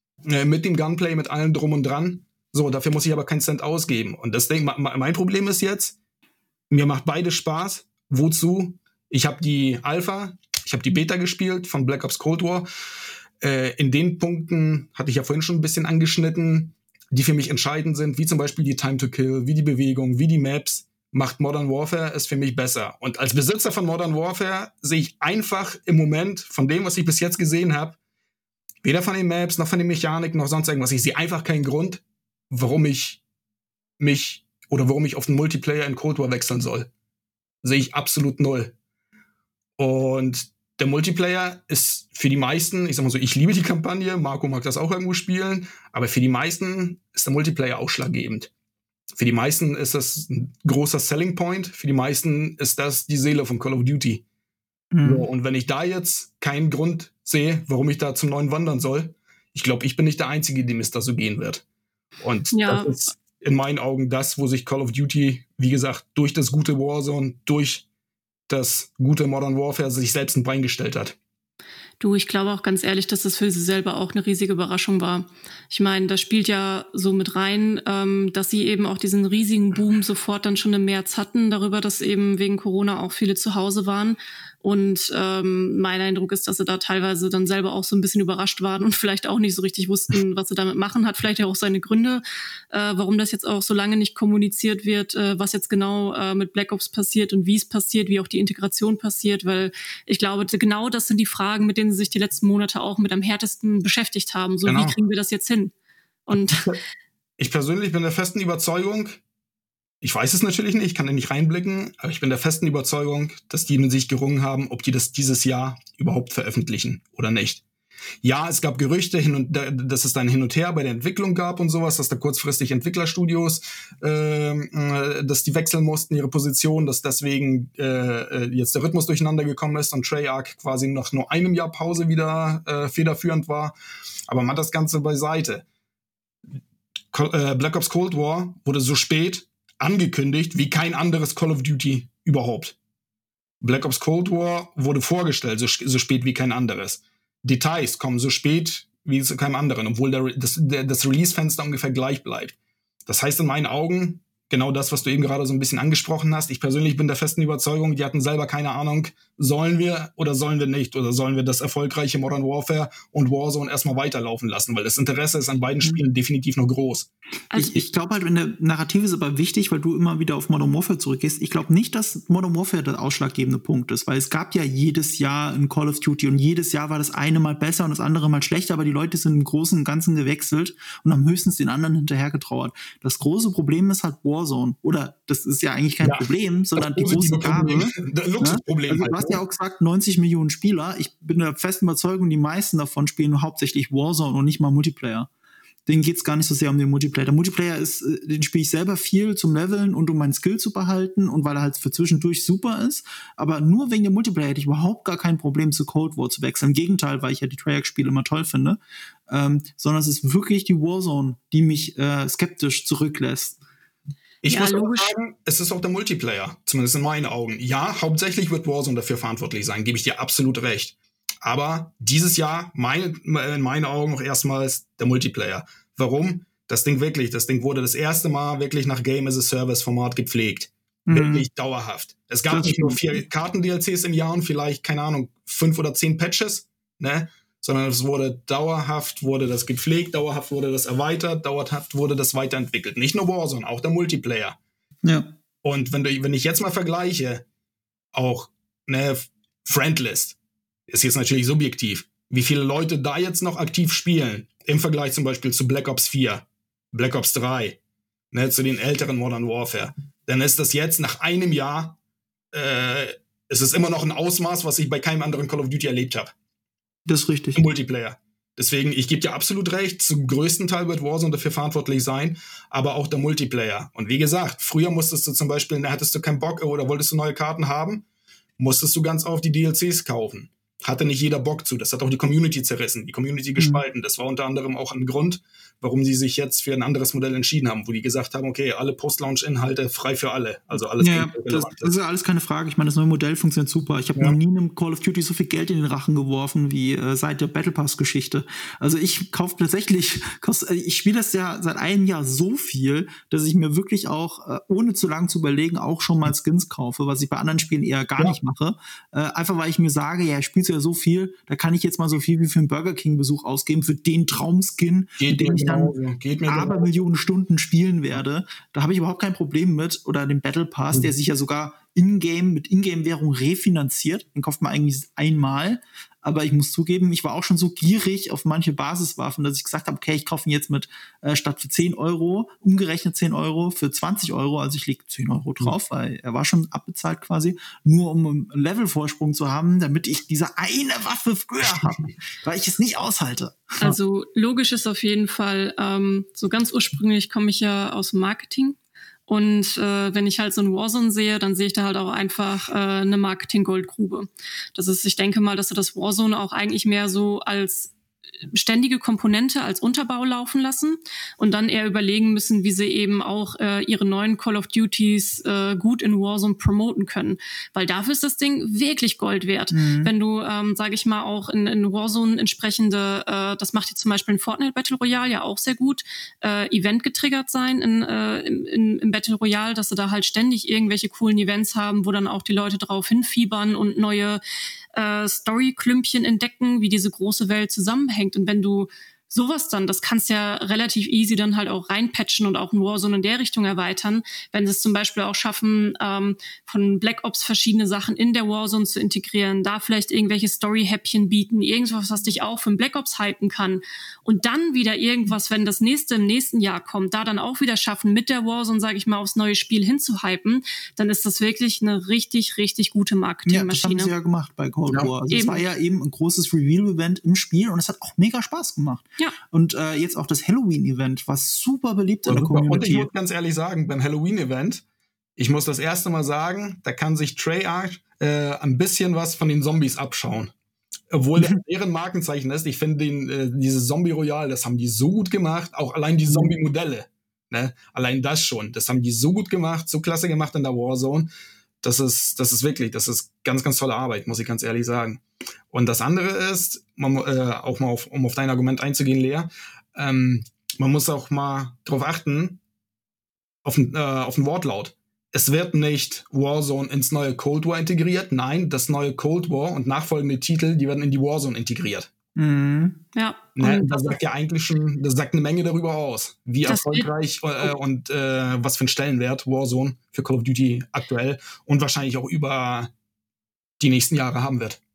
äh, mit dem Gunplay, mit allem drum und dran. So, dafür muss ich aber keinen Cent ausgeben. Und das Ding, mein Problem ist jetzt, mir macht beides Spaß. Wozu? Ich habe die Alpha, ich habe die Beta gespielt von Black Ops Cold War. Äh, in den Punkten hatte ich ja vorhin schon ein bisschen angeschnitten, die für mich entscheidend sind, wie zum Beispiel die Time to Kill, wie die Bewegung, wie die Maps, macht Modern Warfare es für mich besser. Und als Besitzer von Modern Warfare sehe ich einfach im Moment von dem, was ich bis jetzt gesehen habe, weder von den Maps noch von den Mechaniken noch sonst irgendwas, ich sehe einfach keinen Grund, warum ich mich oder warum ich auf den Multiplayer in Cold War wechseln soll. Sehe ich absolut null. Und der Multiplayer ist für die meisten, ich sag mal so, ich liebe die Kampagne, Marco mag das auch irgendwo spielen, aber für die meisten ist der Multiplayer ausschlaggebend. Für die meisten ist das ein großer Selling Point, für die meisten ist das die Seele von Call of Duty. Mhm. So, und wenn ich da jetzt keinen Grund sehe, warum ich da zum neuen wandern soll, ich glaube, ich bin nicht der Einzige, dem es da so gehen wird. Und ja. das ist in meinen Augen das, wo sich Call of Duty, wie gesagt, durch das gute Warzone, durch das gute Modern Warfare sich selbst ein Bein gestellt hat. Du, ich glaube auch ganz ehrlich, dass das für sie selber auch eine riesige Überraschung war. Ich meine, das spielt ja so mit rein, ähm, dass sie eben auch diesen riesigen Boom sofort dann schon im März hatten, darüber, dass eben wegen Corona auch viele zu Hause waren und ähm, mein Eindruck ist, dass sie da teilweise dann selber auch so ein bisschen überrascht waren und vielleicht auch nicht so richtig wussten, was sie damit machen. Hat vielleicht ja auch seine Gründe, äh, warum das jetzt auch so lange nicht kommuniziert wird, äh, was jetzt genau äh, mit Black Ops passiert und wie es passiert, wie auch die Integration passiert. Weil ich glaube, genau das sind die Fragen, mit denen sie sich die letzten Monate auch mit am härtesten beschäftigt haben. So, genau. wie kriegen wir das jetzt hin? Und ich persönlich bin der festen Überzeugung, ich weiß es natürlich nicht, ich kann da nicht reinblicken, aber ich bin der festen Überzeugung, dass die mit sich gerungen haben, ob die das dieses Jahr überhaupt veröffentlichen oder nicht. Ja, es gab Gerüchte hin und dass es dann hin und her bei der Entwicklung gab und sowas, dass da kurzfristig Entwicklerstudios, ähm, äh, dass die wechseln mussten ihre Position, dass deswegen äh, äh, jetzt der Rhythmus durcheinander gekommen ist und Treyarch quasi nach nur einem Jahr Pause wieder äh, federführend war. Aber man hat das Ganze beiseite. Äh, Black Ops Cold War wurde so spät angekündigt wie kein anderes Call of Duty überhaupt. Black Ops Cold War wurde vorgestellt, so, so spät wie kein anderes. Details kommen so spät wie zu keinem anderen, obwohl der, das, der, das Release-Fenster ungefähr gleich bleibt. Das heißt in meinen Augen, genau das, was du eben gerade so ein bisschen angesprochen hast. Ich persönlich bin der festen Überzeugung, die hatten selber keine Ahnung, sollen wir oder sollen wir nicht oder sollen wir das erfolgreiche Modern Warfare und Warzone erstmal weiterlaufen lassen, weil das Interesse ist an beiden mhm. Spielen mhm. definitiv noch groß. Also ich, ich glaube halt, wenn der Narrativ ist aber wichtig, weil du immer wieder auf Modern Warfare zurückgehst. Ich glaube nicht, dass Modern Warfare der ausschlaggebende Punkt ist, weil es gab ja jedes Jahr ein Call of Duty und jedes Jahr war das eine mal besser und das andere mal schlechter, aber die Leute sind im Großen und Ganzen gewechselt und haben höchstens den anderen hinterhergetrauert. Das große Problem ist halt Warzone. Oder das ist ja eigentlich kein ja, Problem, sondern die große Gabe. Luxusproblem. Ne? Also, du hast ja auch gesagt, 90 Millionen Spieler. Ich bin der festen Überzeugung, die meisten davon spielen hauptsächlich Warzone und nicht mal Multiplayer denen geht's gar nicht so sehr um den Multiplayer. Der Multiplayer ist, äh, den spiele ich selber viel zum Leveln und um meinen Skill zu behalten und weil er halt für zwischendurch super ist. Aber nur wegen dem Multiplayer hätte ich überhaupt gar kein Problem zu Cold War zu wechseln. Im Gegenteil, weil ich ja die Treyarch-Spiele immer toll finde. Ähm, sondern es ist wirklich die Warzone, die mich äh, skeptisch zurücklässt. Ich ja, muss auch sagen, es ist auch der Multiplayer, zumindest in meinen Augen. Ja, hauptsächlich wird Warzone dafür verantwortlich sein, gebe ich dir absolut recht. Aber dieses Jahr, meine, in meinen Augen noch erstmals der Multiplayer. Warum? Das Ding wirklich, das Ding wurde das erste Mal wirklich nach Game as a Service Format gepflegt. Mhm. Wirklich dauerhaft. Es gab das nicht nur vier Karten-DLCs im Jahr und vielleicht, keine Ahnung, fünf oder zehn Patches, ne? Sondern es wurde dauerhaft, wurde das gepflegt, dauerhaft wurde das erweitert, dauerhaft wurde das weiterentwickelt. Nicht nur Warzone, auch der Multiplayer. Ja. Und wenn, du, wenn ich jetzt mal vergleiche, auch ne, Friendlist, ist jetzt natürlich subjektiv, wie viele Leute da jetzt noch aktiv spielen, im Vergleich zum Beispiel zu Black Ops 4, Black Ops 3, ne, zu den älteren Modern Warfare, dann ist das jetzt nach einem Jahr, äh, es ist immer noch ein Ausmaß, was ich bei keinem anderen Call of Duty erlebt habe. Das ist richtig. Multiplayer. Deswegen, ich gebe dir absolut recht, zum größten Teil wird Warzone dafür verantwortlich sein, aber auch der Multiplayer. Und wie gesagt, früher musstest du zum Beispiel, da hattest du keinen Bock oder wolltest du neue Karten haben, musstest du ganz oft die DLCs kaufen. Hatte nicht jeder Bock zu. Das hat auch die Community zerrissen, die Community mhm. gespalten. Mhm. Das war unter anderem auch ein Grund, warum sie sich jetzt für ein anderes Modell entschieden haben, wo die gesagt haben, okay, alle Post-Launch-Inhalte frei für alle. Also alles ja, das, das, ist ja alles keine Frage. Ich meine, das neue Modell funktioniert super. Ich habe ja. noch nie einem Call of Duty so viel Geld in den Rachen geworfen wie äh, seit der Battle Pass-Geschichte. Also ich kaufe tatsächlich, kost, äh, ich spiele das ja seit einem Jahr so viel, dass ich mir wirklich auch, äh, ohne zu lang zu überlegen, auch schon mal Skins kaufe, was ich bei anderen Spielen eher gar ja. nicht mache. Äh, einfach weil ich mir sage, ja, ich spiele ja so viel, da kann ich jetzt mal so viel wie für einen Burger King-Besuch ausgeben, für den Traumskin, den ich dann mir aber Millionen Stunden spielen werde, da habe ich überhaupt kein Problem mit. Oder den Battle Pass, mhm. der sich ja sogar in-game mit Ingame-Währung refinanziert. Den kauft man eigentlich einmal. Aber ich muss zugeben, ich war auch schon so gierig auf manche Basiswaffen, dass ich gesagt habe, okay, ich kaufe ihn jetzt mit äh, statt für 10 Euro, umgerechnet 10 Euro, für 20 Euro. Also ich lege 10 Euro drauf, mhm. weil er war schon abbezahlt quasi, nur um einen Levelvorsprung zu haben, damit ich diese eine Waffe früher habe, weil ich es nicht aushalte. Also logisch ist auf jeden Fall, ähm, so ganz ursprünglich komme ich ja aus Marketing und äh, wenn ich halt so ein Warzone sehe, dann sehe ich da halt auch einfach äh, eine Marketing-Goldgrube. Das ist, ich denke mal, dass du das Warzone auch eigentlich mehr so als ständige Komponente als Unterbau laufen lassen und dann eher überlegen müssen, wie sie eben auch äh, ihre neuen Call of Duties äh, gut in Warzone promoten können. Weil dafür ist das Ding wirklich Gold wert. Mhm. Wenn du, ähm, sage ich mal, auch in, in Warzone entsprechende, äh, das macht jetzt zum Beispiel in Fortnite Battle Royale ja auch sehr gut, äh, Event getriggert sein in, äh, in, im Battle Royale, dass sie da halt ständig irgendwelche coolen Events haben, wo dann auch die Leute drauf hinfiebern und neue äh, Story-Klümpchen entdecken, wie diese große Welt zusammenhängt. Und wenn du sowas dann, das kannst ja relativ easy dann halt auch reinpatchen und auch ein Warzone in der Richtung erweitern, wenn sie es zum Beispiel auch schaffen, ähm, von Black Ops verschiedene Sachen in der Warzone zu integrieren, da vielleicht irgendwelche Story-Häppchen bieten, irgendwas, was dich auch für ein Black Ops hypen kann und dann wieder irgendwas, wenn das nächste im nächsten Jahr kommt, da dann auch wieder schaffen, mit der Warzone, sage ich mal, aufs neue Spiel hinzuhypen, dann ist das wirklich eine richtig, richtig gute Marketingmaschine. Ja, das haben sie ja gemacht bei Cold ja, War. Also es war ja eben ein großes Reveal-Event im Spiel und es hat auch mega Spaß gemacht. Ja. Und äh, jetzt auch das Halloween-Event war super beliebt in der Community. Und ich muss ganz ehrlich sagen, beim Halloween-Event, ich muss das erste Mal sagen, da kann sich Treyarch äh, ein bisschen was von den Zombies abschauen. Obwohl der deren Markenzeichen ist. Ich finde den, äh, diese Zombie Royale, das haben die so gut gemacht. Auch allein die mhm. Zombie-Modelle. Ne? Allein das schon. Das haben die so gut gemacht, so klasse gemacht in der Warzone. Das ist, das ist wirklich, das ist ganz, ganz tolle Arbeit, muss ich ganz ehrlich sagen. Und das andere ist, man, äh, auch mal auf, um auf dein Argument einzugehen, Lea, ähm, man muss auch mal darauf achten, auf, äh, auf den Wortlaut. Es wird nicht Warzone ins neue Cold War integriert. Nein, das neue Cold War und nachfolgende Titel, die werden in die Warzone integriert. Mhm. Ja. Ne, das sagt ja eigentlich schon, das sagt eine Menge darüber aus, wie erfolgreich äh, und äh, was für einen Stellenwert Warzone für Call of Duty aktuell und wahrscheinlich auch über die nächsten Jahre haben wird.